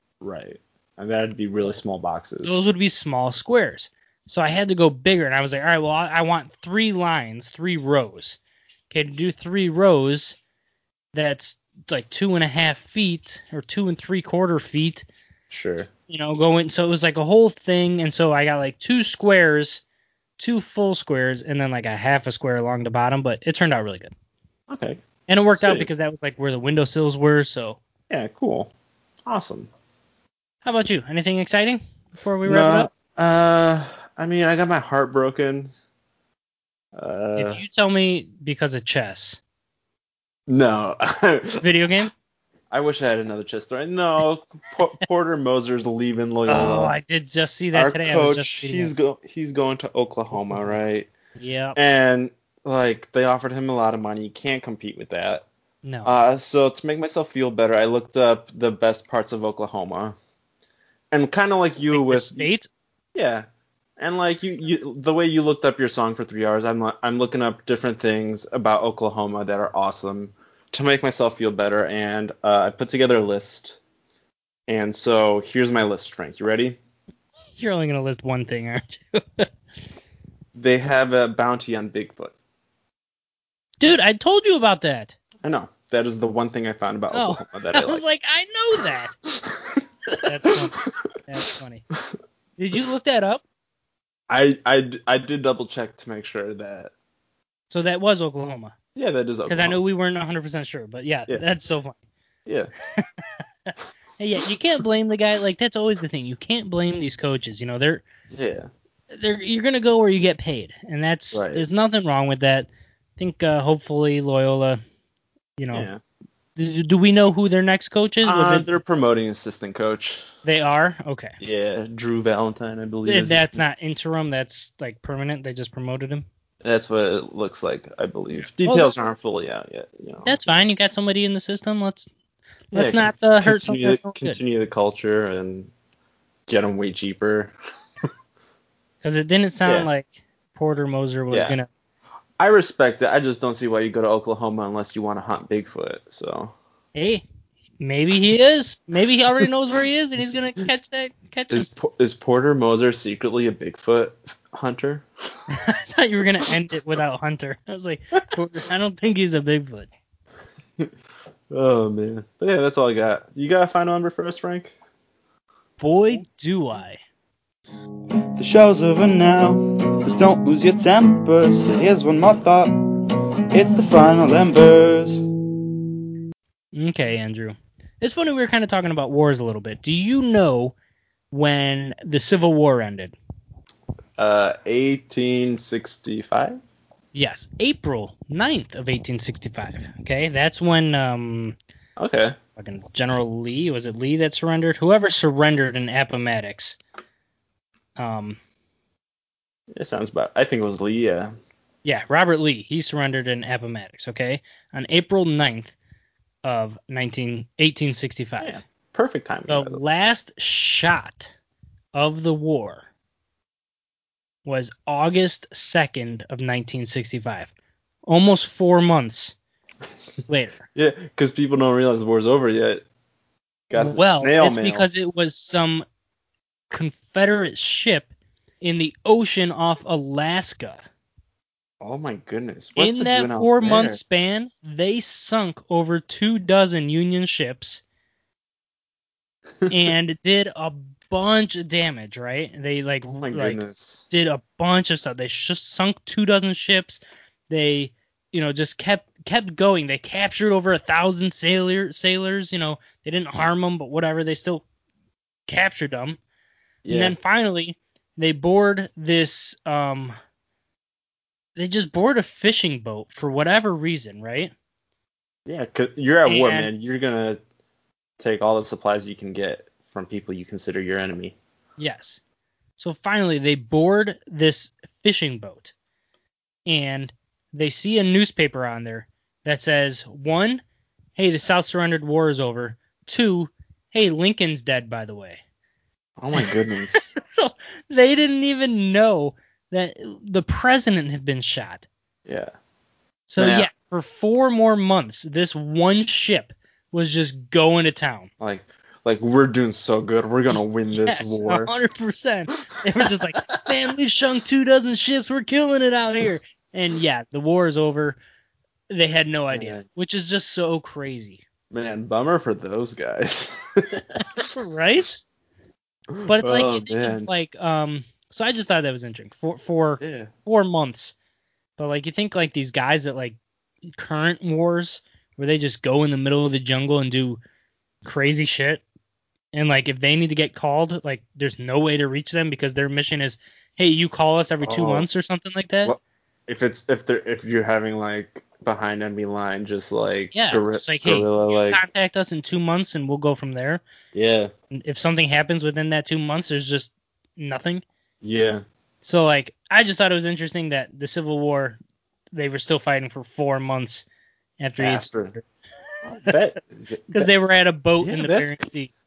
right, and that'd be really small boxes. Those would be small squares. So I had to go bigger, and I was like, all right, well, I, I want three lines, three rows. Okay, to do three rows, that's like two and a half feet or two and three quarter feet sure. you know, going. So it was like a whole thing, and so I got like two squares, two full squares, and then like a half a square along the bottom. But it turned out really good, Okay. and it worked out Sweet. because that was like where the windowsills were. So Yeah. Cool. Awesome. how about you? Anything exciting before we wrap it No, up? uh, I mean, I got my heart broken. Uh, if you tell me because of chess, no, video game. I wish I had another chest story. No, Por- Porter Moser's leaving Loyola. Oh, I did just see that Uh, Our today. I was coach, just he's go, he's going to Oklahoma, right? yeah, and like they offered him a lot of money. You can't compete with that. no. Uh, so to make myself feel better, I looked up the best parts of Oklahoma, and kind of like you Like the with state. yeah, and like you, you the way you looked up your song for three hours, I'm li- I'm looking up different things about Oklahoma that are awesome to make myself feel better, and uh, I put together a list. And so here's my list, Frank. You ready? You're only gonna list one thing, aren't you? They have a bounty on Bigfoot. Dude, I told you about that. I know that is the one thing I found about Oh, Oklahoma that I, I was like, I know that. That's That's funny. Did you look that up? I, I, I did double check to make sure that So that was Oklahoma. Yeah, that is Because Oklahoma. I know we weren't 100% sure, but yeah, Yeah. that's so funny. Yeah. And yeah, you can't blame the guy. Like that's always the thing. You can't blame these coaches. You know, they're Yeah. they're you're gonna go where you get paid, and that's Right. there's nothing wrong with that. I think uh, hopefully Loyola. You know, Yeah. do, do we know who their next coach is? Uh, Was it, they're promoting assistant coach. they are okay. Yeah, Drew Valentine, I believe. Th- is- That's not interim. That's like permanent. They just promoted him. That's what it looks like, I believe. Well, Details aren't fully out yet. You know. That's fine. You got somebody in the system. Let's Yeah, let's con- not uh, hurt something. continue, that's the, not good. continue the culture and get them way cheaper. Because it didn't sound Yeah. like Porter Moser was Yeah. gonna. I respect it. I just don't see why you go to Oklahoma unless you want to hunt Bigfoot. So Hey, maybe he is. Maybe he already knows where he is, and he's gonna catch that catch. is Po- is Porter Moser secretly a Bigfoot hunter? I thought you were gonna end it without Hunter. I was like, Porter, I don't think he's a Bigfoot. Oh man. But yeah, that's all I got. You got a final number for us, Frank? Boy, do I. The show's over now, but don't lose your temper. So here's one more thought. It's the final embers. Okay, Andrew. It's funny we were kind of talking about wars a little bit. Do you know when the Civil War ended? Uh, 1865. Yes, April 9th of 1865. Okay, that's when um Okay. fucking General Lee was it Lee that surrendered? Whoever surrendered in Appomattox. Um, It sounds about. I think it was Lee. Yeah. Yeah, Robert Lee. He surrendered in Appomattox, okay? On April 9th of 19, 1865. Yeah, Perfect timing. the by the way. last shot of the war was August 2nd of 1965. Almost four months later. Yeah, because people don't realize the war's over yet. Got the well, snail it's mail. because it was some Confederate ship in the ocean off Alaska. oh my goodness. in What's it that doing out four month there? span, they sunk over two dozen Union ships and did a bunch of damage, right? They like, Oh my like goodness. did a bunch of stuff. They just sunk two dozen ships. They, you know, just kept kept going. They captured over a thousand sailor sailors. You know, they didn't harm them, but whatever. They still captured them. Yeah. And then finally, they board this. Um, they just board a fishing boat for whatever reason, right? yeah, cause you're at war, and- man. You're gonna take all the supplies you can get from people you consider your enemy. Yes. So finally, they board this fishing boat, and they see a newspaper on there that says one, hey, the South surrendered war is over. Two, hey, Lincoln's dead, by the way. Oh my goodness. So they didn't even know that the president had been shot. yeah. So Yeah. yeah, for four more months, this one ship was just going to town. Like like we're doing so good. We're gonna win this yes, war. 100%. They were just like, man, we sunk two dozen ships. We're killing it out here. And yeah, the war is over. They had no idea, Man. which is just so crazy, Man, bummer for those guys. right? But it's Oh, like, you think man. of like, um, so I just thought that was interesting. For for yeah. four months, but like you think like these guys that like current wars where they just go in the middle of the jungle and do crazy shit, and like if they need to get called, like there's no way to reach them because their mission is, hey, you call us every two Oh. months or something like that. What? If it's if they're if you're having like behind enemy line, just like Yeah, guerri- just like, hey, guerrilla like Contact us in two months and we'll go from there. yeah And If something happens within that two months, there's just nothing. yeah So like I just thought it was interesting that the Civil War, they were still fighting for four months after each after that because they were at a boat Yeah, in the that's- Bering Sea.